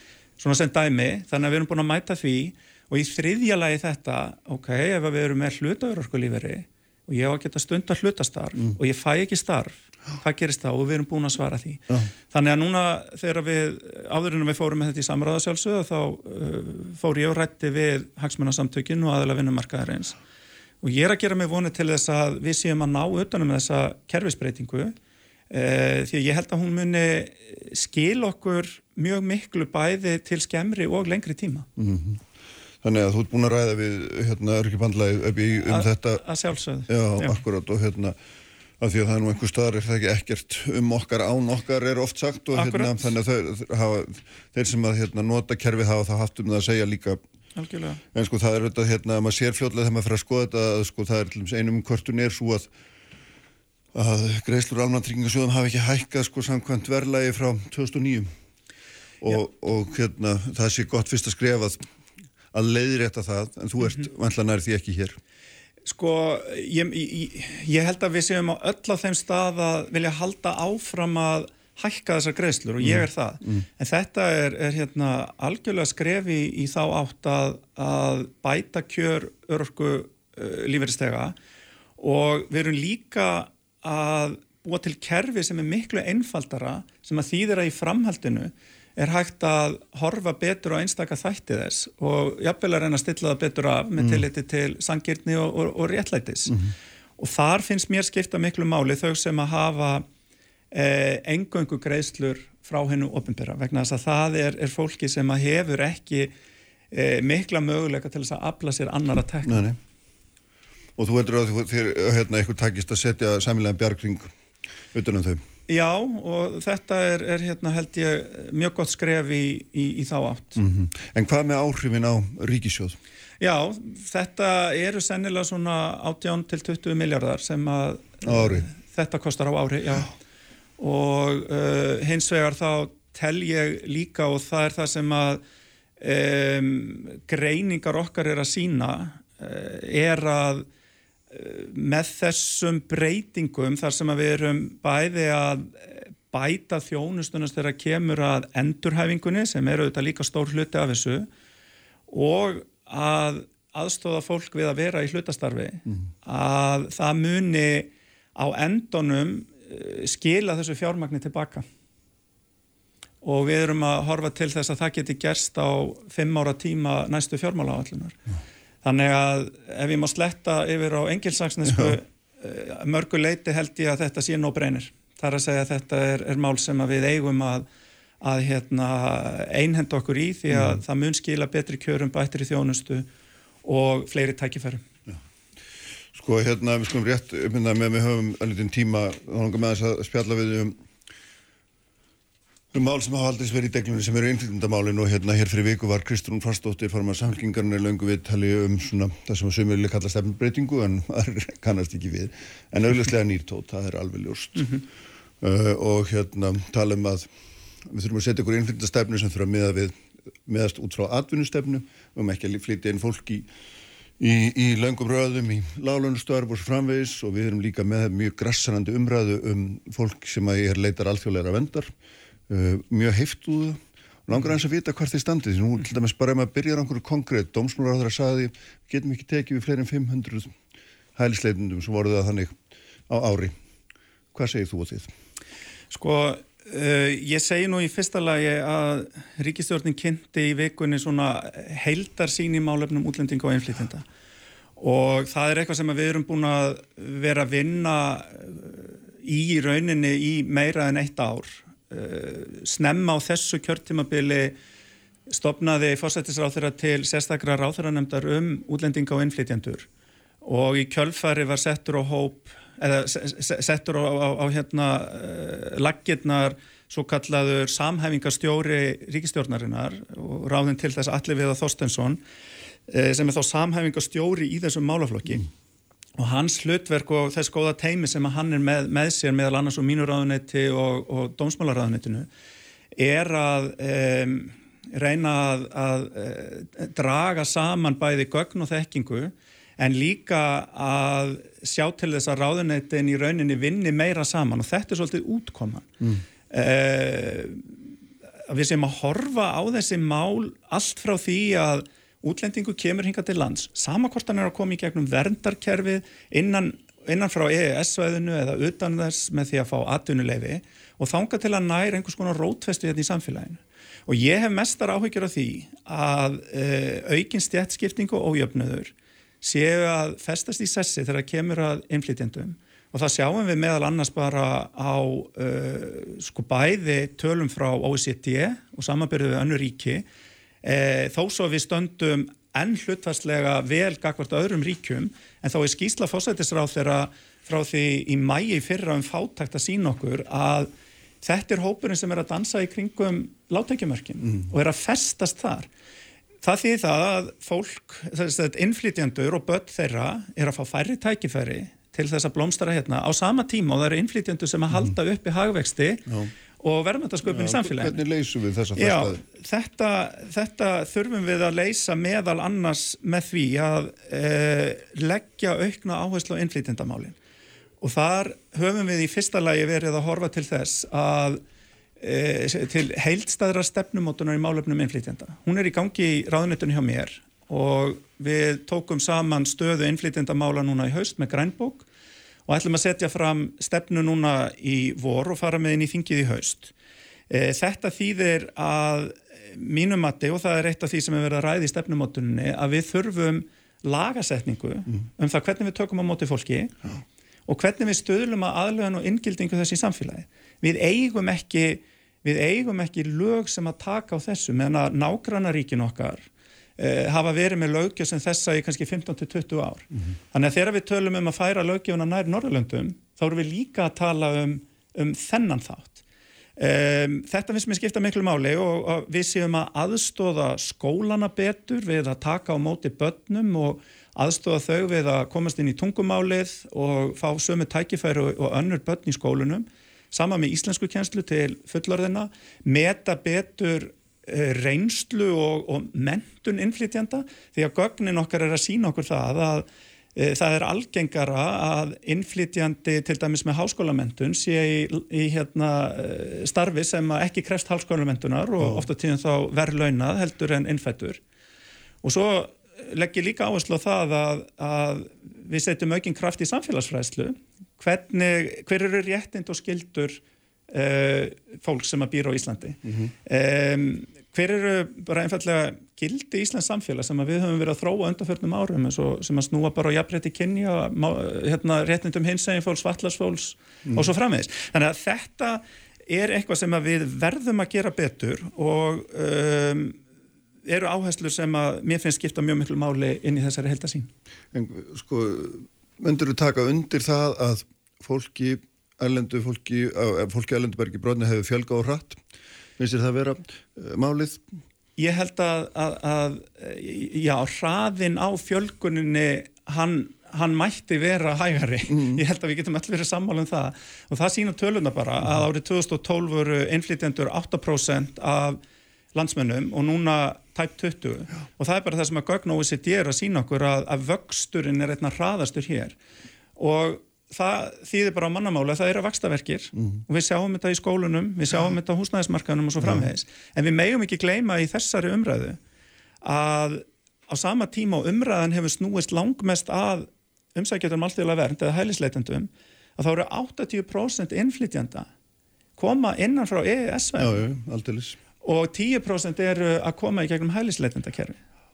svona sem dæmi, þannig að við erum búin að mæta því og í þriðja lagi þetta, ok, ef við erum með hlutaurarkulíferi og ég á að geta stund að hlutastarf mm. og ég fæ ekki starf, hvað gerist þá og við erum búin að svara því. Já. Þannig að núna þegar við, áðurinn við fórum með þetta í samráðasjálfsögðu þá uh, fór ég og rætti við hagsmunarsamtökinu og aðeila vinnumarkaðarins og ég er að gera mig vonið til þess að við séum að ná utanum þessa kerfisbreytingu eh, því að ég held að hún muni skil okkur mjög miklu bæði til skemmri og lengri tíma. Mm -hmm. Þannig að þú ert búin að ræða við hérna örkipandlaði um a, þetta. Að sjálfsögðu. Já, Já, akkurat og hérna af því að það er nú einhver staðar er það ekki ekkert um okkar án okkar er oft sagt og hérna, þannig að þau, hafa, þeir sem að hérna, nota kerfið hafa það haft um það að segja líka Algjörlega. En sko það er þetta hérna, maður sér fljóðlega þegar maður fyrir að skoða þetta að sko það er einum kortun er svo að að greiðslur almantryggingasjóðum hafi ekki hækkað sko samkvæmt verðlægi frá 2009 og, og hérna það sé gott fyrst að skrefað að leiðrætta það en þú ert mm -hmm. vantilega nær því ekki hér Sko, ég, ég, ég held að við séum á öll af þeim stað að vilja halda áfram að hækka þessar greiðslur og ég mhm. er það mm. en þetta er, er hérna algjörlega skrefi í, í þá átt að, að bæta kjör örku uh, eh, lífeyristega og við erum líka að búa til kerfi sem er miklu einfaldara sem að þýðra í framhaldinu er hægt að horfa betur á einstakka þætti þess og jafnvel að reyna að stilla það betur af með mm. tilliti til sangirni og, og, og réttlætis mm -hmm. og þar finnst mér skipta miklu máli þau sem að hafa eh, engöngu greiðslur frá hennu ofinbera vegna þess að það er, er fólki sem hefur ekki eh, mikla möguleika til þess að afla sér annar að tekna. Nei, nei. Og þú heldur að þér hérna, eitthvað takist að setja samilega bjargring utanum þau? Já og þetta er, er hérna, held ég mjög gott skref í, í, í þá átt. Mm -hmm. En hvað með áhrifin á ríkisjóð? Já, þetta eru sennilega svona 18 til 20 miljardar sem að þetta kostar á ári, já. já og uh, hins vegar þá tel ég líka og það er það sem að um, greiningar okkar er að sína uh, er að með þessum breytingum þar sem við erum bæði að bæta þjónustunast þegar kemur að endurhæfingunni sem eru auðvitað líka stór hluti af þessu og að aðstóða fólk við að vera í hlutastarfi mm. að það muni á endunum Eh, skila þessu fjármagnir tilbaka og við erum að horfa til þess að það geti gerst á fimm ára tíma næstu fjármála áallunar. Þannig að ef ég má sletta yfir á engilsaksnesku eh, mörgu leiti held ég að þetta sé nóg breynir. Það er að segja að þetta er, er mál sem við eigum að, að hérna, einhenda okkur í því að mm. það mun skila betri kjörum, bættir í þjónustu og fleiri tækifærum. Sko hérna við skulum rétt uppmynda með við höfum alveg tíma þá langar með þess að spjalla við um um mál sem hafa aldrei verið í deglunni sem eru einflýtundamálin og hérna hér fyrir viku var Kristrún Farsdóttir farmar samfélkingarnir löngu við tali um svona það sem að sömurli kalla stefnbreytingu en það kannast ekki við. En auðvitslega nýrtót, það er alveg ljóst. Mm -hmm. uh, og hérna tala um að við þurfum að setja ykkur einflýtundastefnu sem þurfa að miða við meðast út frá atvinnustefnu um ekki að flytja inn fólk í í, í löngum röðum, í lálunustörf og framvegis. Og við erum líka með mjög grassanandi umræðu um fólk sem að ég er leitar alþjóðleira vendar uh, mjög heiftuðu langar eins að vita hvert þið standið nú til dæmis bara ef maður byrjar á einhverju konkrétt það að saði, getum ekki tekið við fleirin 500 hælisleitundum sem voruð það þannig á ári. Hvað segir þú á því? Sko Uh, ég segi nú í fyrsta lagi að ríkistjórnin kynnti í vikunni svona heildarsýn í málefnum útlendinga og einflýtjenda og það er eitthvað sem við erum búin að vera að vinna í rauninni í meira en eitt ár. uh, snemma á þessu kjörtímabili stopnaði fórsættisráð þeirra til sérstakra ráþæranemdar um útlendinga og einflýtjendur og í kjölfari var settur á hóp eða settur á, á, á hérna uh, laggirnar svo kallaður samhæfingarstjóri ríkistjórnarinnar og ráðin til þess allir við að Þorstensson uh, sem er þá samhæfingarstjóri í þessum málaflokki mm. Og hans hlutverk og þess góða teimi sem hann er með, með sér meðal annars og mínuráðunetti og, og dómsmálaráðunettinu er að um, reyna að, að uh, draga saman bæði gögn og þekkingu en líka að sjá til þess að ráðuneytin í rauninni vinni meira saman og þetta er svolítið útkoman mm. að við sem að horfa á þessi mál allt frá því að útlendingu kemur hinga til lands, sama hvort hann er að koma í gegnum verndarkerfið innan, innan frá EES-svæðinu eða utan þess með því að fá atvinnuleifi og þanga til að næra einhvers konar rótfestu hérna í samfélaginu. Og ég hef mestar áhyggjur af því að uh, aukin stjætskipting og ójöfnöður séu að festast í sessi þegar það kemur að innflytjendum og það sjáum við meðal annars bara á uh, sko bæði tölum frá OECD og samanbyrðu við önnu ríki uh, þó svo við stöndum enn hlutvarslega vel gagvart öðrum ríkjum en þá er skýsla fósættisráð þeirra frá því í mægi fyrra um fátækt að sína okkur að þetta er hópurinn sem er að dansa í kringum látækjumörkin mm. og er að festast þar. Það þýðir það að fólk, þess að innflytjandur og börn þeirra er að fá færri tækifæri til þess að blómstara hérna á sama tíma og það eru innflytjandur sem að mhm. halda upp í hagvexti Já. Og verðmættasköpun í samfélaginu. Hvernig leysum við þessa fyrstaði? Já, þetta, þetta þurfum við að leysa meðal annars með því að eh, leggja aukna áherslu á innflytjandamálinn og þar höfum við í fyrsta lagi verið að horfa til þess að e, til heildstæðra stefnumótunar í málefnum innflytjenda. Hún er í gangi í ráðunitunni hjá mér og við tókum saman stöðu innflytjendamála núna í haust með grænbók og ætlum að setja fram stefnu núna í vor og fara með inn í þingið í haust. E, þetta þýðir að mínumatti og það er eitt af því sem er verið að ræði í stefnumótunni að við þurfum lagasetningu mm. um það hvernig við tökum á móti fólki Já og hvernig við stöðlum að aðlöðan og inngildingu þessi í samfélagi. Við eigum ekki, við eigum ekki lög sem að taka á þessu meðan að nágrannaríkin okkar eh, hafa verið með lögjöf sem þessa í kannski 15-20 ár. Mm -hmm. Þannig að þegar við tölum um að færa lögjöfuna nær Norrlöndum þá erum við líka að tala um, um þennan þátt. Um, þetta finnst mér skipta miklu máli og, og við séum að aðstóða skólana betur við að taka á móti börnum og aðstofa þau við að komast inn í tungumálið og fá sömu tækifæri og önnur börn í skólunum sama með íslensku kjenslu til fullorðina meta betur reynslu og, og mentun innflytjanda því að gögnin okkar er að sína okkur það að e, það er algengara að innflytjandi til dæmis með háskólamentun sé í, í hérna, eh, starfi sem ekki krefst háskólamentunar og ofta tíðan þá verðlaunað heldur en innfættur og svo legg ég líka áherslu á það að, að við setjum aukinn kraft í samfélagsfræðslu. Hvernig, hver eru réttind og skildur uh, fólk sem að býra á Íslandi? Mm -hmm. um, hver eru bara einfallega gildi Íslands samfélag sem við höfum verið að þróa undanförnum árum sem að snúa bara á jafnrétti kynja hérna, réttindum hinsegin fólks, vallarsfólks mm. og svo framvegis þannig að þetta er eitthvað sem við verðum að gera betur og um, eru áherslur sem að mér finnst skipta mjög miklu máli inn í þessari heldasín. En sko, myndur þú taka undir það að fólki, ælendu fólki, fólki ælendubergi bróðni hefur fjölga og hratt? Finnst þér það að vera uh, málið? Ég held að, að, að já, hraðin á fjölguninni, hann, hann mætti vera hægari. Mm. Ég held að við getum allir verið sammála um það. Og það sína töluna bara mm. að árið 2012 voru innflytjendur 8% af landsmennum og núna tæpt 20 Já. og það er bara það sem að gögn OECD er að sína okkur að, að vöxturinn er einna hraðastur hér og það þýðir bara á mannamála að það eru að vakstaverkir mm. og við sjáum þetta í skólunum, við sjáum ja. þetta á húsnæðismarkanum og svo framhegis, ja. en við megum ekki gleyma í þessari umræðu að á sama tíma og umræðan hefur snúist langmest að umsækjatum alltíðulega vernd eða hælisleitendum að þá eru 80% innflytjanda koma innan frá EES-væðin og 10% eru að koma í gegnum hælisleitendakerfi.